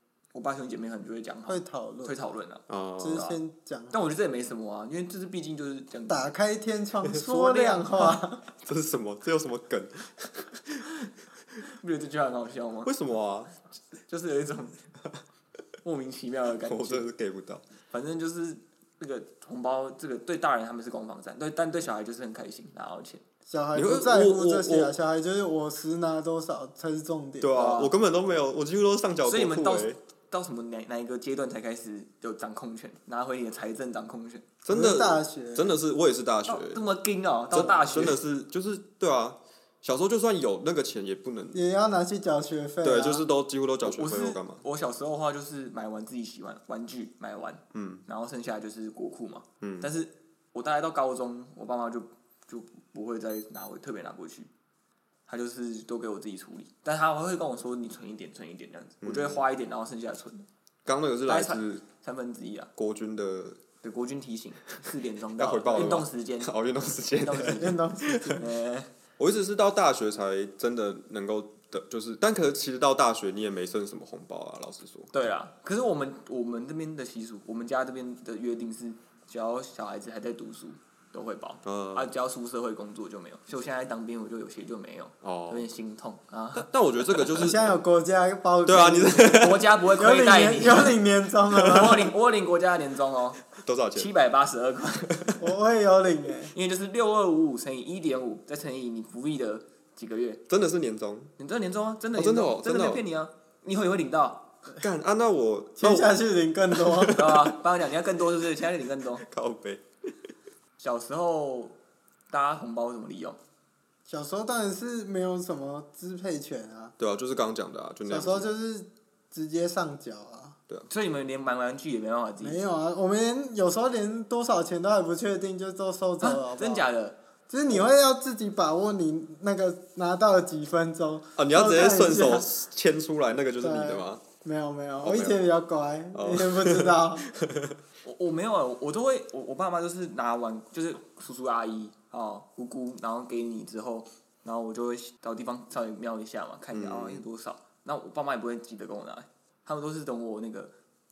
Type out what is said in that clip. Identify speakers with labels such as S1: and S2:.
S1: 我爸兄弟姐妹可能就会讲好
S2: 会，讨
S1: 会
S2: 论，
S1: 讨论啊。
S3: 啊、
S2: 只是先讲，
S1: 但我觉得这也没什么啊，因为就是毕竟就是这样子。
S2: 打开天 窗
S1: 说
S2: 说亮
S1: 亮
S2: 话，
S3: 这是什么？这有什么梗？
S1: 不觉得这句话很好笑吗？
S3: 为什么啊？
S1: 就是有一 种莫名其妙的感
S3: 我真
S1: 觉。
S3: 的是 get 不到。
S1: 反正就是那个红包，这个对大人他们是攻防战，对，但对小孩就是很开心拿到钱。
S2: 小孩
S3: 你
S2: 不
S3: 会
S2: 在
S3: 我
S2: 乎
S3: 我
S2: 这些啊，
S3: 我
S2: 小孩就是我实拿多少才是重点。
S3: 对啊，
S1: 啊
S3: 我根本都没有，我几乎都是上脚
S1: 所以你
S3: 多
S1: 们
S3: 裤
S1: 到
S3: 欸
S1: 到什么哪哪一个阶段才开始有掌控权，拿回你的财政掌控权？
S3: 真
S2: 我是大
S3: 的
S2: 学
S3: 真的是我也是大学
S1: 到，这么硬哦，到
S3: 真
S1: 大学
S3: 真的是就是对啊，小时候就算有那个钱也不能，
S2: 也要拿去缴学费、啊。
S3: 对，就是都几乎都缴学
S1: 我
S3: 费，我
S1: 是
S3: 干嘛？
S1: 我小时候的话就是买完自己喜欢玩具买完，
S3: 嗯，
S1: 然后剩下就是国库嘛，
S3: 嗯
S1: 但是我大概到高中，我爸妈就就不会再拿回特别拿过去，他就是都给我自己处理，但他还会跟我说你存一点存一点这样子，
S3: 嗯
S1: 我就会花一点，然后剩下存
S3: 刚那个是来自
S1: 三分之一啊。
S3: 国军的
S1: 对，国军提醒四点钟
S3: 要
S1: 到
S3: 回报了吗
S1: 运动时 间，
S3: 熬运动时
S1: 运
S3: 间。
S1: 动时间
S2: 运动时
S1: 呃，
S3: 我一直是到大学才真的能够的，就是，但可是其实到大学你也没剩什么红包啊，老实说。
S1: 对啦，可是我们我们这边的习俗，我们家这边的约定是，只要小孩子还在读书，都会包。
S3: 嗯
S1: 啊，只要出社会工作就没有，所以我现在当兵，我就有些就没有，有
S3: 哦，
S1: 点心痛啊。
S3: 但但我觉得这个就
S2: 你
S3: 是
S2: 现在有国家包给
S3: 对啊，你是
S1: 国家不会
S2: 有领
S1: 亏待
S2: 年
S1: 你，嗯
S2: 有领年终了吗？
S1: 我领我领国家的年终哦，
S3: 多少钱？
S1: 七百八十二块，
S2: 我会有领 诶、
S3: 哦
S1: 因为就是六二五五乘以一点五，再乘以你服役的几个月，
S3: 真的是年终？
S1: 你这年终啊，真的
S3: 哦真的哦
S1: 年终真的
S3: 真的哦
S1: 没骗你啊，你以后也会领到，
S3: 干啊，那我那
S2: 签
S3: 我
S2: 下去领更多。
S1: 知道吧？八两你要更多是不是？现在领更多。
S3: 靠背，
S1: 小时候大家红包怎么利用？
S2: 小时候当然是没有什么支配权啊，
S3: 对啊，就是刚刚讲的啊，就那
S2: 小
S3: 样
S2: 时候
S3: 子。
S2: 就是直接上缴啊。
S1: 所以你们连买玩具也没办法自己
S2: 没有啊，我们连有时候连多少钱都还不确定，就都收走了好不好
S1: 啊，真？假的？
S2: 就是你会要自己把握你那个拿到了几分钟。
S3: 啊，你要直接顺
S2: 然
S3: 手
S2: 后看一下啊
S3: 牵出来，那个就是你的吗？
S2: 没有没有，
S3: 哦
S2: 我以
S3: 没有
S2: 前比较乖，
S3: 哦
S2: 以前不知道。
S1: 我我没有啊，我都会，我我爸妈就是拿完，就是叔叔阿姨哦姑姑，然后给你之后，然后我就会找地方稍微瞄一下嘛，看一下
S3: 嗯
S1: 啊、哦、有多少。那我爸妈也不会急着跟我拿，他们都是等我那个